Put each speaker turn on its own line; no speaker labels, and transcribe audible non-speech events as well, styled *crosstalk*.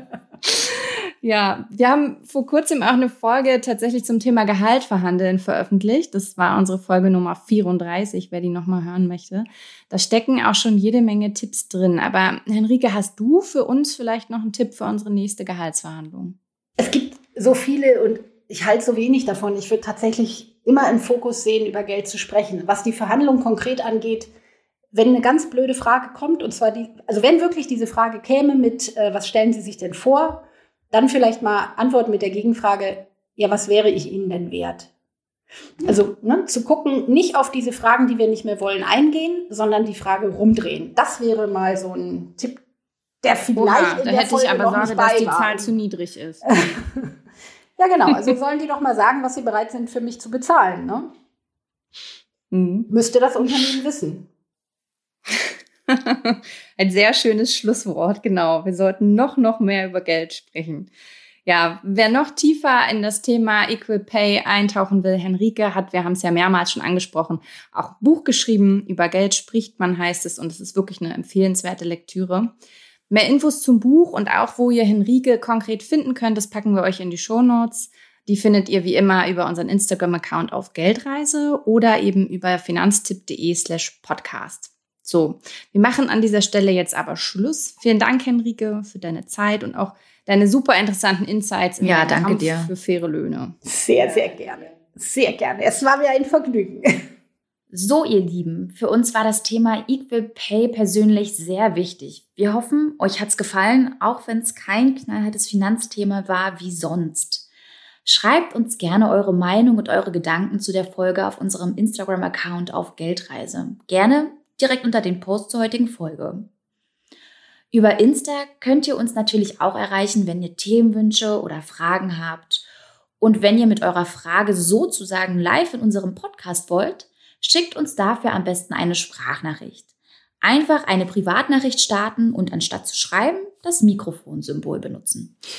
ja, wir haben vor kurzem auch eine Folge tatsächlich zum Thema Gehalt verhandeln veröffentlicht. Das war unsere Folge Nummer 34, wer die nochmal hören möchte. Da stecken auch schon jede Menge Tipps drin. Aber Henrike, hast du für uns vielleicht noch einen Tipp für unsere nächste Gehaltsverhandlung?
Es gibt so viele und ich halte so wenig davon. Ich würde tatsächlich immer im Fokus sehen, über Geld zu sprechen. Was die Verhandlung konkret angeht, wenn eine ganz blöde Frage kommt, und zwar die, also wenn wirklich diese Frage käme mit, äh, was stellen Sie sich denn vor, dann vielleicht mal antworten mit der Gegenfrage, ja, was wäre ich Ihnen denn wert? Also ne, zu gucken, nicht auf diese Fragen, die wir nicht mehr wollen, eingehen, sondern die Frage rumdrehen. Das wäre mal so ein Tipp, der vielleicht
Oha, in da der hätte Folge ich aber Sorge, dass die Zahl zu niedrig ist. *laughs*
Ja, genau. Also *laughs* sollen die doch mal sagen, was sie bereit sind, für mich zu bezahlen. Ne? Mhm. Müsste das Unternehmen wissen. *laughs*
Ein sehr schönes Schlusswort, genau. Wir sollten noch, noch mehr über Geld sprechen. Ja, wer noch tiefer in das Thema Equal Pay eintauchen will, Henrike hat, wir haben es ja mehrmals schon angesprochen, auch Buch geschrieben. Über Geld spricht man, heißt es, und es ist wirklich eine empfehlenswerte Lektüre. Mehr Infos zum Buch und auch, wo ihr Henrike konkret finden könnt, das packen wir euch in die Show Notes. Die findet ihr wie immer über unseren Instagram-Account auf Geldreise oder eben über finanztipp.de slash podcast. So, wir machen an dieser Stelle jetzt aber Schluss. Vielen Dank, Henrike, für deine Zeit und auch deine super interessanten Insights
in ja, danke Kampf dir.
für faire Löhne.
Sehr, sehr gerne. Sehr gerne. Es war mir ein Vergnügen.
So, ihr Lieben, für uns war das Thema Equal Pay persönlich sehr wichtig. Wir hoffen, euch hat's gefallen, auch wenn es kein knallhartes Finanzthema war wie sonst. Schreibt uns gerne eure Meinung und eure Gedanken zu der Folge auf unserem Instagram-Account auf Geldreise. Gerne direkt unter den Post zur heutigen Folge. Über Insta könnt ihr uns natürlich auch erreichen, wenn ihr Themenwünsche oder Fragen habt. Und wenn ihr mit eurer Frage sozusagen live in unserem Podcast wollt, Schickt uns dafür am besten eine Sprachnachricht. Einfach eine Privatnachricht starten und anstatt zu schreiben, das Mikrofonsymbol benutzen.